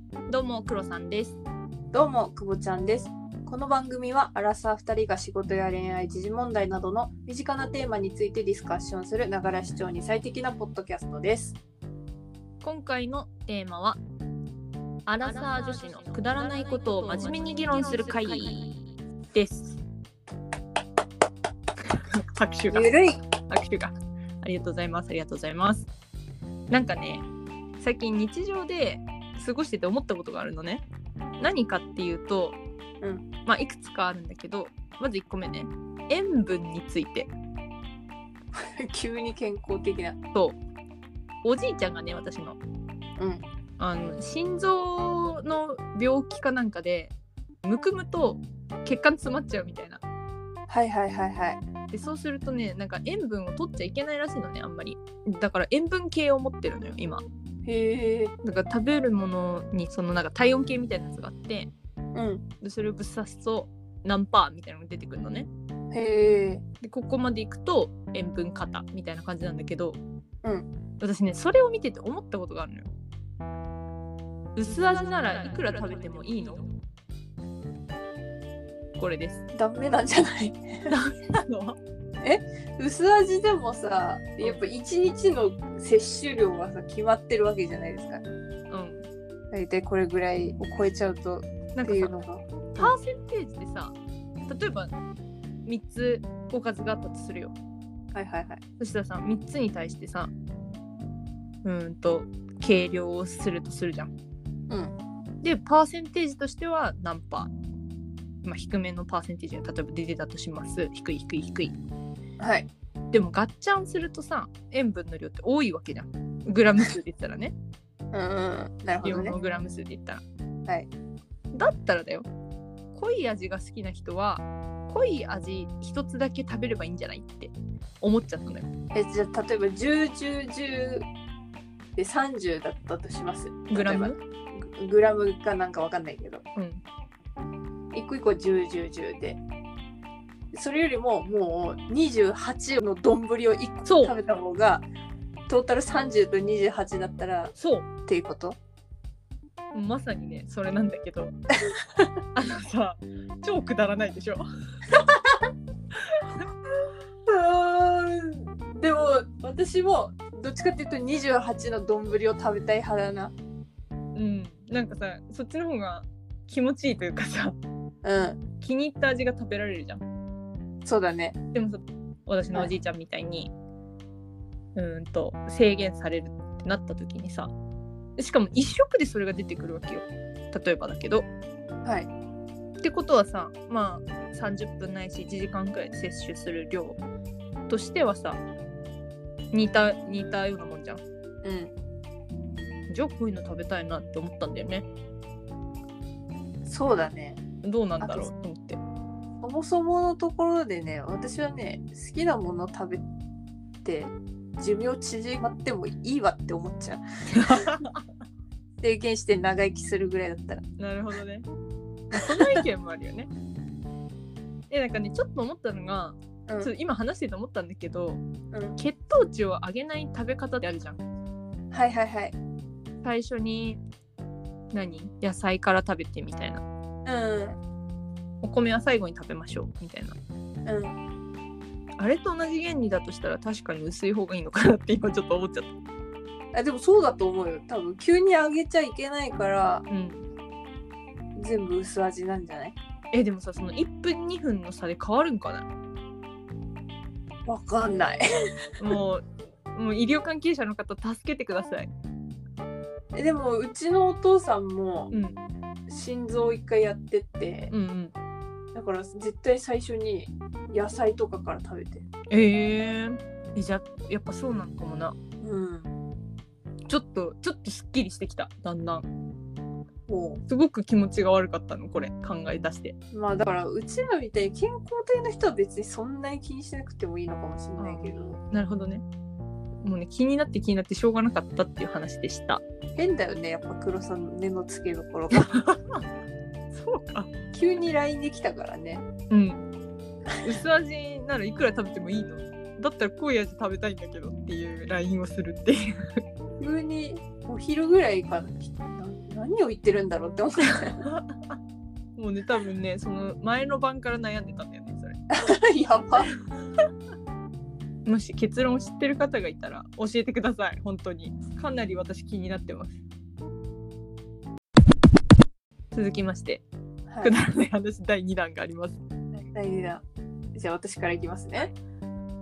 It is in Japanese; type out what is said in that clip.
どうもクロさんですどうも、くぼちゃんです。この番組は、アラサー2人が仕事や恋愛、時事問題などの身近なテーマについてディスカッションする、ながら視聴に最適なポッドキャストです。今回のテーマはアラサー女子のくだらないことを真面目に議論する会です拍手がゆ るい拍手がありがとうございますありがとうございますなんかね最近日常で過ごしてて思ったことがあるのね何かっていうと、うんまあいくつかあるんだけどまず1個目ね塩分について急に健康的な。そうおじいちゃんがね私のうん。あの心臓の病気かなんかでむくむと血管詰まっちゃうみたいなはいはいはいはい。でそうするとねなんか塩分を取っちゃいけないらしいのねあんまりだから塩分計を持ってるのよ今へえ。だから食べるものにそのなんか体温計みたいなやつがあってうん。でそれをぶっ刺すと何パーみたいなのが出てくるのねへえ。でここまで行くと塩分過多みたいな感じなんだけど、うん私ねそれを見てて思ったことがあるのよ薄味ならいくら食べてもいいのこれですダメなんじゃないあの薄味でもさ、やっぱ一日の摂取量はさ、決まってるわけじゃないですか。 う大体これぐらいを超えちゃうとっんなんてかいうさのが。パーセンテージでさ例えば3つおかずがあったとするよはいはいはい。そしたらさ3つに対してさうーんと計量をするとするじゃんうん。でパーセンテージとしては何パー、まあ、低めのパーセンテージが例えば出てたとします低い低い低いはい。でもガッチャンするとさ塩分の量って多いわけじゃんグラム数で言ったら ねうんうん。なるほ量どねの。グラム数で言ったらはいだったらだよ濃い味が好きな人は濃い味一つだけ食べればいいんじゃないって思っちゃったんだよえじゃあ例えば101010で30だったとしますグラ例ムえばググラムかなんかわかんないけどうん一個一個101010でそれよりももう28の丼を1個そう食べた方がトータル30と28だったらそうっていうことまさにねそれなんだけど あのさ超くだらないでしょでも私もどっちかっていうと28の丼を食べたい派だなうんなんかさそっちの方が気持ちいいというかさうん気に入った味が食べられるじゃんそうだねでもさ私のおじいちゃんみたいに、うーんと制限されるってなった時にさしかも一食でそれが出てくるわけよ例えばだけどはいってことはさまあ30分ないし1時間くらいで摂取する量としてはさ似た似たようなもんじゃんうんじゃあこういうの食べたいなって思ったんだよねそうだねどうなんだろうと思ってそもそものところでね私はね好きなもの食べて寿命縮まってもいいわって思っちゃう 制限して長生きするぐらいだったらなるほどね。その意見もあるよね。 えなんかねちょっと思ったのが、うんちょっと今話してて思ったんだけど、ん血糖値を上げない食べ方ってあるじゃん。はいはいはい最初に何野菜から食べてみたいなうんお米は最後に食べましょうみたいなうんあれと同じ原理だとしたら確かに薄い方がいいのかなって今ちょっと思っちゃっあでもそうだと思うよ多分急にあげちゃいけないからた、うん、全部薄味なんじゃないえでもさその1分2分の差で変わるんかなわかんないもうもう医療関係者の方助けてください、えでもうちのお父さんもうん、心臓を一回やってってうんうんだから絶対最初に野菜とかから食べてえー、えじゃあやっぱそうなのかもなうんちょっとちょっとすっきりしてきただんだんもうすごく気持ちが悪かったのこれ考え出してまあだからうちらみたいに健康体の人は別にそんなに気にしなくてもいいのかもしれないけど、なるほどねもうね気になって気になってしょうがなかったっていう話でした変だよねやっぱ黒さんの根の付けどころが そうか急に LINE できたからねうん薄味ならいくら食べてもいいのだったら濃い味食べたいんだけどっていう LINE をするっていう急にお昼ぐらいからな何を言ってるんだろうって思ってもうね多分ねその前の晩から悩んでたんだよねそれやばもし結論を知ってる方がいたら教えてください本当にかなり私気になってます続きまして、はくだらない話第2弾がありますい、大事だじゃあ私からいきますね